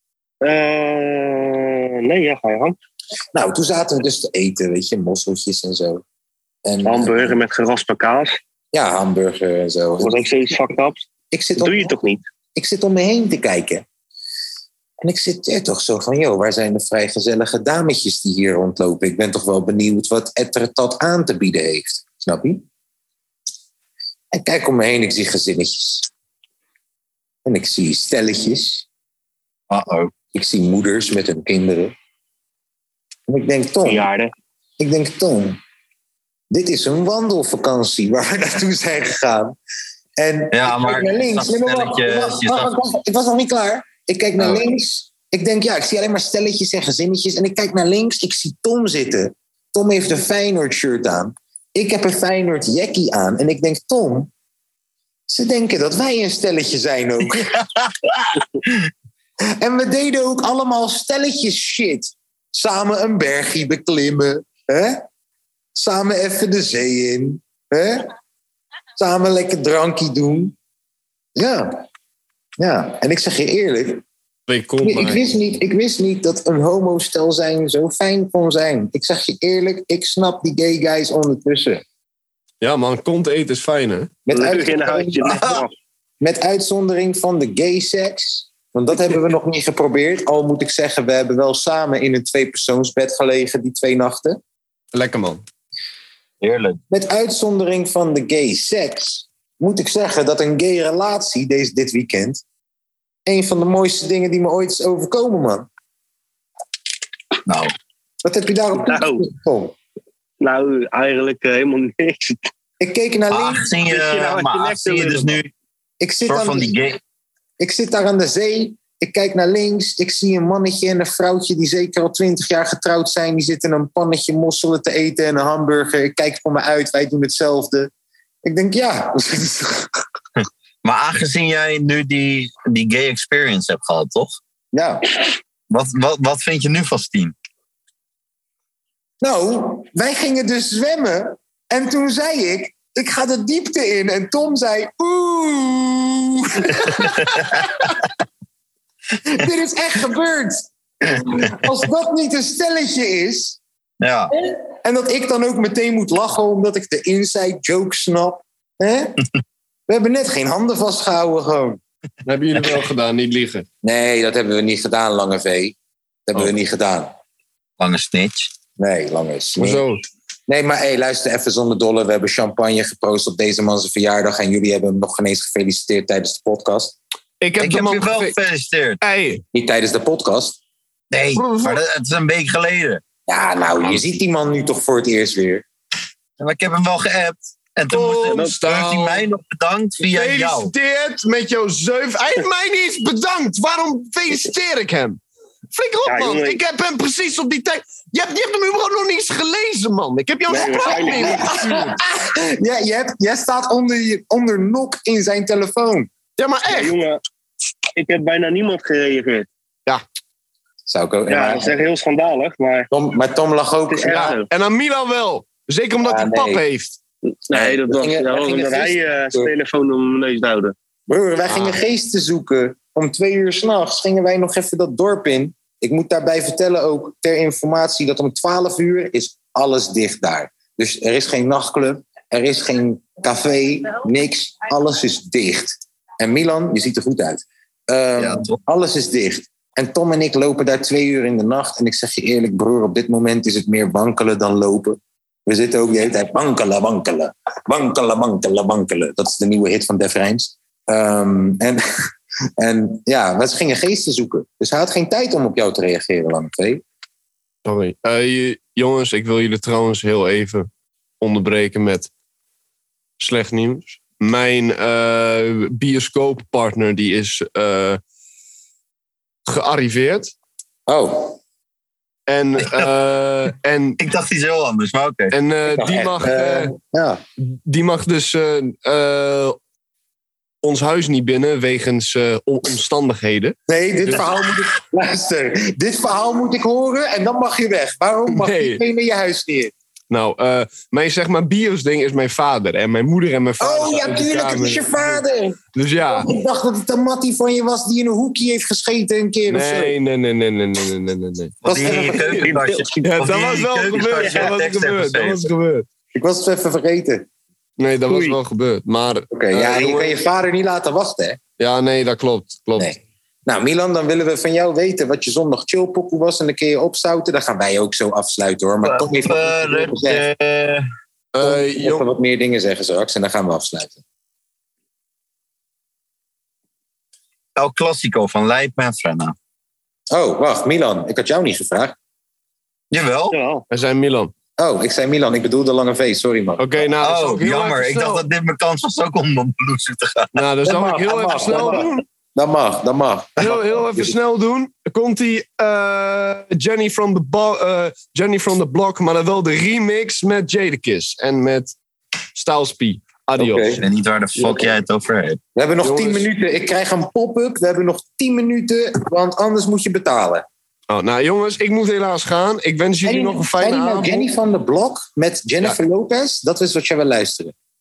Eh, nee, ja, ga je gang. Nou, toen zaten we dus te eten, weet je, mosseltjes en zo. En, Hamburger met geraspte kaas. Ja, hamburger en zo. Dat was ook zoiets fucked ups. Ik zit, Dat doe om, je toch niet? ik zit om me heen te kijken. En ik zit er toch zo van, joh, waar zijn de vrijgezellige dametjes die hier rondlopen? Ik ben toch wel benieuwd wat Ettertad aan te bieden heeft. Snap je? En kijk om me heen, ik zie gezinnetjes. En ik zie stelletjes. Uh-oh. Ik zie moeders met hun kinderen. En ik denk, Tom, Verjaarden. ik denk, Tom, dit is een wandelvakantie waar we naartoe zijn gegaan. En Ja, ik maar kijk naar links. dat Nee, maar wacht, stelletje- wacht, je wacht, zag- wacht, wacht, ik was nog niet klaar. Ik kijk naar Oh. links. Ik denk, ja, ik zie alleen maar stelletjes en gezinnetjes. En ik kijk naar links, ik zie Tom zitten. Tom heeft een Feyenoord shirt aan. Ik heb een Feyenoord jackie aan. En ik denk, Tom, ze denken dat wij een stelletje zijn ook. en we deden ook allemaal stelletjes shit. Samen een bergje beklimmen. Hè? Samen even de zee in. Hè? Samen lekker drankje doen. Ja. Ja, en ik zeg je eerlijk, Ik kom ik, ik, maar. wist niet, ik wist niet dat een homostel zijn zo fijn kon zijn. Ik zeg je eerlijk, ik snap die gay guys ondertussen. Ja man, kont eten is fijn hè. Met, Lekker in een huisje. uitzondering, lekker af. met uitzondering van de gay seks. Want dat hebben we nog niet geprobeerd. Al moet ik zeggen, we hebben wel samen in een tweepersoonsbed gelegen die twee nachten. Lekker man. Heerlijk. Met uitzondering van de gay seks moet ik zeggen dat een gay relatie deze, dit weekend een van de mooiste dingen die me ooit is overkomen, man. Nou, Wat heb je daarop Nou. toegevoegd, Tom? Nou, eigenlijk eh, helemaal niks. Ik keek naar maar links. aangezien Misschien je, nou had je maar nek aangezien je willen dus nu Ik zit, Ah, soort aan van die de, gay... ik zit daar aan de zee. Ik kijk naar links. Ik zie een mannetje en een vrouwtje die zeker al twintig jaar getrouwd zijn. Die zitten een pannetje mosselen te eten en een hamburger. Ik kijk voor me uit. Wij doen hetzelfde. Ik denk, ja. Maar aangezien jij nu die, die gay experience hebt gehad, toch? ja. Wat, wat, wat vind je nu van Steam? Nou, wij gingen dus zwemmen. En toen zei ik, ik ga de diepte in. En Tom zei, oeh. Dit is echt gebeurd. Als dat niet een stelletje is. Ja, En dat ik dan ook meteen moet lachen omdat ik de inside joke snap. Hè? We hebben net geen handen vastgehouden gewoon. Dat hebben jullie wel gedaan, niet liegen. Nee, dat hebben we niet gedaan, Lange V. Dat hebben we niet gedaan. lange snitch. Nee, Lange is. Hoezo? Nee, maar hey, luister even zonder dolle. We hebben champagne geproost op deze man zijn verjaardag. En jullie hebben hem nog geen eens gefeliciteerd tijdens de podcast. Ik heb Ik de heb man je wel gefe- gefeliciteerd. Hey, Niet tijdens de podcast. Nee, maar dat, het is een week geleden. Ja, nou, je ziet die man nu toch voor het eerst weer. Maar ik heb hem wel geappt. En toen, Kom, moest, toen heeft hij Staal. mij nog bedankt via jou. gefeliciteerd met jouw zeuf. Hij heeft mij niet eens bedankt. Waarom feliciteer ik hem? Flikker op, Ja, man. jongen. Ik heb hem precies op die tijd... Je hebt, je hebt hem überhaupt nog niet eens gelezen, man. Ik heb jou een Nee, spraakmelding waarschijnlijk gestuurd. Ja, je hebt, jij staat onder, je- onder nok in zijn telefoon. Ja, maar Ja, echt. jongen, ik heb bijna niemand gereageerd. Zou ik ook. Ja, dat is maar, echt heel schandalig, maar Tom, maar Tom lag ook. het is echt Ja, zo. En aan Milan wel. Zeker omdat Ja, hij pap nee. heeft. Nee, dat we was gingen- we ja, gingen omdat hij eh zijn telefoon om mijn neus duwde. broer, wij gingen Ah. geesten zoeken. Om twee uur s'nachts gingen wij nog even dat dorp in. Ik moet daarbij vertellen ook ter informatie dat om 12 uur is alles dicht daar. Dus er is geen nachtclub, er is geen café, niks. Alles is dicht. En Milan, je ziet er goed uit. Ehm, Ja, toch? alles is dicht. En Tom en ik lopen daar twee uur in de nacht. En ik zeg je eerlijk, broer, op dit moment is het meer wankelen dan lopen. We zitten ook de hele tijd wankelen, wankelen. Wankelen, wankelen, wankelen. Dat is de nieuwe hit van Def Rijms. Ehm, en, en ja, we gingen geesten zoeken. Dus hij had geen tijd om op jou te reageren, Lange V. Sorry. Eh, j- jongens, ik wil jullie trouwens heel even onderbreken met slecht nieuws. Mijn eh, bioscooppartner die is eh, gearriveerd. Oh, En, eh, en, Ik dacht iets heel anders, maar oké. en eh, dacht die, echt, mag, eh, eh, ja. die mag dus eh, eh, ons huis niet binnen wegens eh, on- omstandigheden. Nee, Dus- dit verhaal moet ik... Luister, dit verhaal moet ik horen en dan mag je weg. Waarom mag Nee. je niet in je huis neer? Nou, eh, mijn zeg maar biosding is mijn vader. En mijn moeder en mijn vader. Oh, ja, uit de tuurlijk, het kamer. is je vader. Dus ja. Ik dacht dat het een mattie van je was die in een hoekje heeft gescheten een keer of zo. Nee, nee, nee, nee, nee, nee, nee, nee, nee. Of die in je keukenkastje. Ja, Of dat die in was je wel keukenkastje gebeurd. Dat was tekst heeft gebeurd. Dat was geschreven. gebeurd. Ik was het even vergeten. Nee, dat was Oei. wel gebeurd. Maar Oké, eh, ja, en je jongen- kan je vader niet laten wachten, hè? ja, nee, dat klopt. klopt. Nee. Nou, Milan, dan willen we van jou weten wat je zondag chillpokoe was. En dan kun je opzouten. Dan gaan wij ook zo afsluiten, hoor. Maar Tom heeft nog niet zoveel gezegd. Eh, Tom jong- moet wat meer dingen zeggen straks. En dan gaan we afsluiten. El Clasico van Leipzig en Frenna. Oh, wacht, Milan. Ik had jou niet gevraagd. Jawel. Jawel. we zijn Milan. Oh, ik zei Milan. Ik bedoelde Lange V. Sorry, man. Oké, nou, dat zou Oh, ik heel jammer. erg Ik snel- dacht dat dit mijn kans was ook om op bloed te gaan. Nou, dat zou ik heel mag, even dat snel mag. doen. Dat mag, dat mag. Heel, heel even snel doen. Dan Komt die eh, Jenny, from the Bo- eh, Jenny from the Block, maar dan wel de remix met Jadakiss en met Stylespie. Adios. Oké. Ik weet niet waar de fuck jij het over hebt. We hebben nog Jongens. 10 minuten. Ik krijg een pop-up. We hebben nog 10 minuten, want anders moet je betalen. Oh, nou, jongens, ik moet helaas gaan. Ik wens jullie nog een fijne Ken je nou avond. Jenny van de Blok met Jennifer Lopez. Dat is wat jij wil luisteren.